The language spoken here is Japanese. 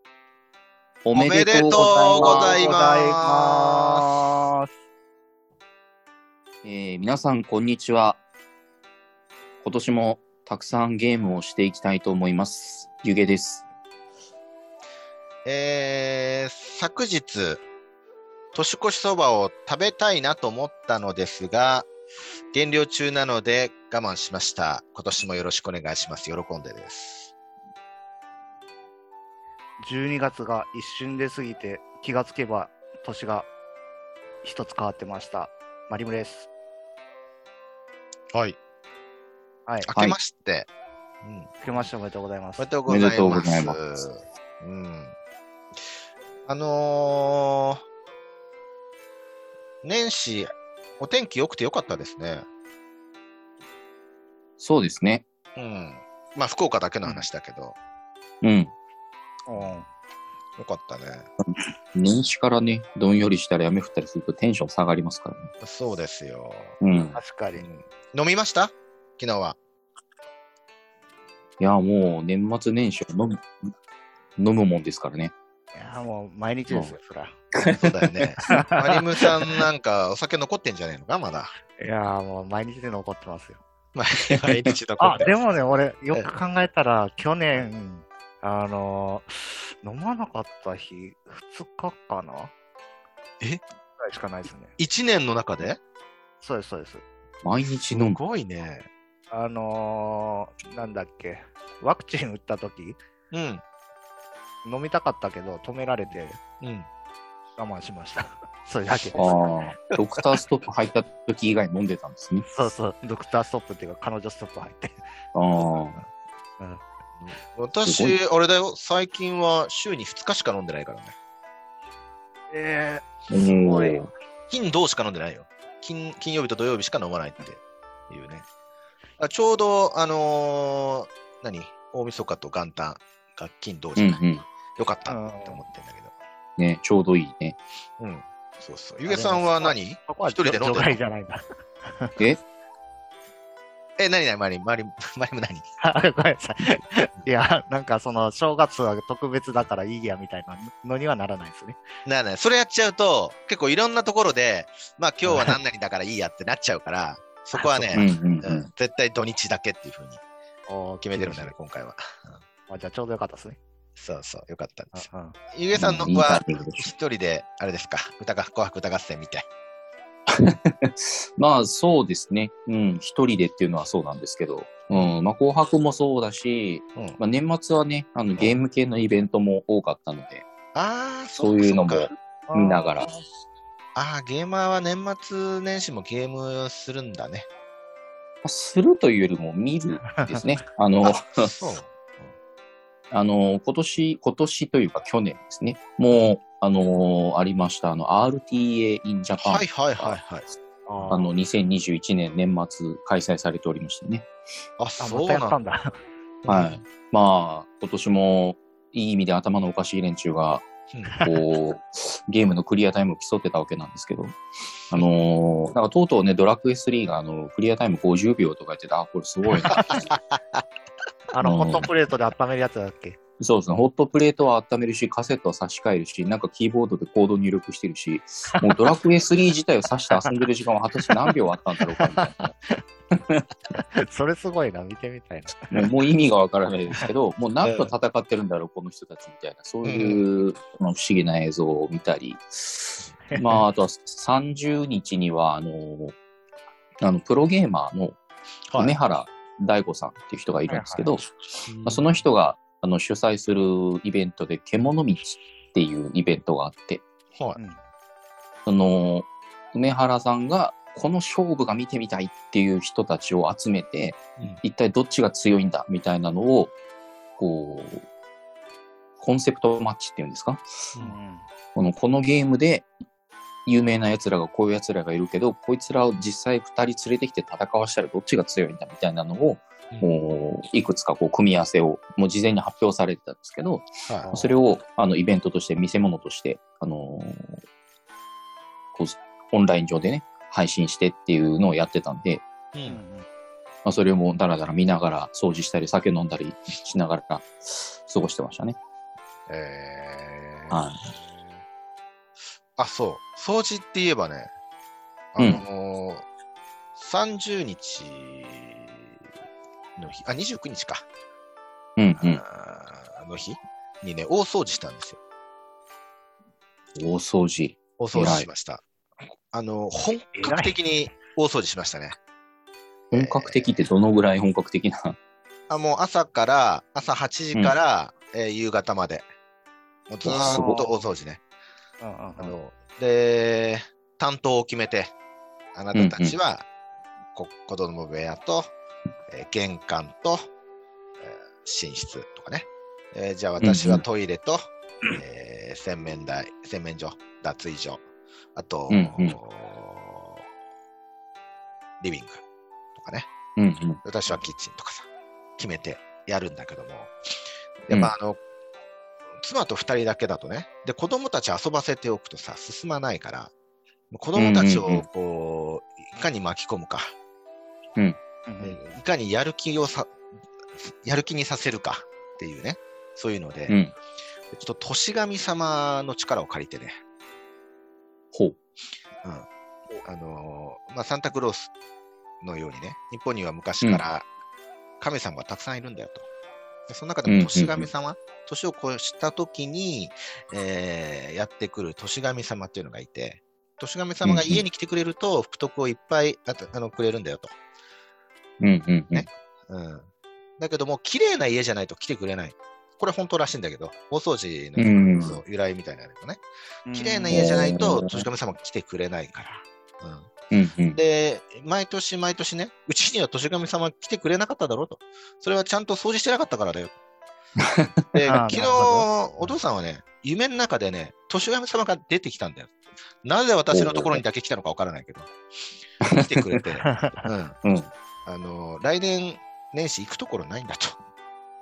おめでとうございます。えー皆さん、こんにちは。今年もたくさんゲームをしていきたいと思います。ゆげです。えー昨日、年越しそばを食べたいなと思ったのですが、減量中なので我慢しました。今年もよろしくお願いします。喜んでです。 12月が一瞬で過ぎて気がつけば年が一つ変わってました。マリムです。はい。はい。明けまして、うん。明けましておめでとうございまおすめで。とうございます。おめでとうございますうん。あのー年始、お天気良くて良かったですね。そうですね。うん。まあ、福岡だけの話だけど、うん。うん良かったね。年始からね、どんよりしたり雨降ったりするとテンション下がりますからね。そうですよ。うん。確かうに。ん飲みました昨日は。いや、もう年末年始は飲む、飲むもんですからね。いや、もう毎日ですよ、そら。そうだよね。マリムさんなんかお酒残ってんじゃないのかま だ。 いや、もう毎日で残ってますよ。毎日残っあ、てでる。もね、俺、よく考えたら、去年、あのー、飲まなかった日、2日かなえぐらいしかないですね。 1年の中でそうです、そうです。毎日す飲む。ごいね。あのー、なんだっけ、ワクチン打った時うん。飲みたかったけど止められてうん。我慢し ました。それだけです。ああ、ドクターストップ入った時以外飲んでたんですね。そうそう、ドクターストップっていうか彼女ストップ入って。ああ、すごい私、あれだよ、最近は週に2日しか飲んでないからね。えおー金、土しか飲んでないよ。金金曜日と土曜日しか飲まないっていうね。あちょうど、あのー何大晦日と元旦が金、土うじんゃない、うん。よかったって思ってんだけど。ね、ちょうどいいね。うん。そうそう。ゆげさんは何そこは一人で飲んでる除外じゃない んだ。ええ、何何マリン、マリン、 マリン何あごめんなさい。いや、なんかその正月は特別だからいいやみたいなのにはならないですね。なあなあそれやっちゃうと、結構いろんなところで、まあ今日は何々だからいいやってなっちゃうから、そこはうんね、うんううんん。絶対土日だけっていうふうにお決めてるんだねね、。今回は。あじゃあちょうどよかったですね。そうそう、よかったんです。うんうんゆげさんのいいはタイミングで一人で、あれですか、歌が紅白歌合戦みたい。すまあそうですね。うん、一人でっていうのはそうなんですけど。うん、まあ紅白もそうだし、うんまあ年末はね、あのゲーム系のイベントも多かったので、ああ、そういうのもそっか見ながら。ああ、ゲーマーは年末年始もゲームするんだね。するというよりも見るですね。あの、 あそう。あの、今年、今年というか去年ですね。もう、あの、ありました、あの、RTA in Japan。はいはいはいはい。 ああの、2021年年末開催されておりましてね。あ、あ、そまうたなやったん んだ。だ。はい。まあ、今年もいい意味で頭のおかしい連中が、こう、 ゲームのクリアタイムを競ってたわけなんですけど、あのーなんかとうとうね、ドラクエ3があのクリアタイム50秒とか言ってて、あ、これすごいな。あの、うホんットプレートで温めるやつだっけ。 そうですね、ホットプレートは温めるし、カセットは差し替えるし、なんかキーボードでコード入力してるし、もうドラクエ3自体を指して遊んでる時間は果たして何秒あったんだろうかみたいな。それすごいな、見てみたいな。もうもう意味がわからないですけど、 もう何と戦ってるんだろう、この人たちみたいな、そういうまあ不思議な映像を見た り、まあ、あとは30日には、あの、あのプロゲーマーのはい梅原大吾さんっていう人がいるんですけど、うんまあ、その人があの主催するイベントで、獣道っていうイベントがあって、はういんその、梅原さんが、この勝負が見てみたいっていう人たちを集めて、うん一体どっちが強いんだみたいなのを、こう、コンセプトマッチっていうんですかうんこのこのゲームで有名な奴らがこういう奴らがいるけど、こいつらを実際二人連れてきて戦わしたらどっちが強いんだみたいなのを、うんこういくつかこう組み合わせをもう事前に発表されてたんですけど、はそれをあのイベントとして見せ物として、あのーこうオンライン上でね、配信してっていうのをやってたんで、い。ううんんまあ、それをもうだらだら見ながら掃除したり酒飲んだり しながら過ごしてましたね。えーはいあ、そう。掃除って言えばね、あのー30日の日、あ、29日か、うんうん。あーの日にね、大掃除したんですよ。大掃除。大掃除しました。あの、本格的に大掃除しましたね。本格的ってどのぐらい本格的な、 あ、もう朝から、朝8時から、えー夕方まで。もうずーっすとごい大掃除ね。あうんうんうんの、で、担当を決めて、あなたたちは、こ子供部屋と、えー玄関と、えー寝室とかね。えーじゃあ私はトイレと、えー洗面台、洗面所、脱衣所、あと、うんうんリビングとかね。うんうん、私はキッチンとかさ、決めてやるんだけども、やっぱあの、妻と二人だけだとね、で、子供たち遊ばせておくとさ、進まないから、子供たちうんうんうをんこう、いかに巻き込むか、うんうんいかにやる気をさ、やる気にさせるかっていうね、そういうので、うん。ちょっと年神様の力を借りてね、ほう。あのーまあ、サンタクロースのようにね、日本には昔から神様がたくさんいるんだよと。でその中でうんうんもうん年神様、年を越した時に、えーやってくる年神様っていうのがいて、年神様が家に来てくれると、福徳をいっぱいあとあのくれるんだよと。うんうんうん。ねうん、だけども、綺麗な家じゃないと来てくれない。これ本当らしいんだけど、大掃除うんの由来みたいなんだけどね。綺麗な家じゃないと、年神様来てくれないから。うんうんうん。で、毎年毎年ね、うちには年神様来てくれなかっただろうと。それはちゃんと掃除してなかったから だよ。で、あ昨ー日なるほ、どお父さんはね、夢の中でね、年神様が出てきたんだよ。なぜ私のところにだけ来たのかわからないけど、来てく れて、うん、あうん。の、来年、年始行くところないんだと。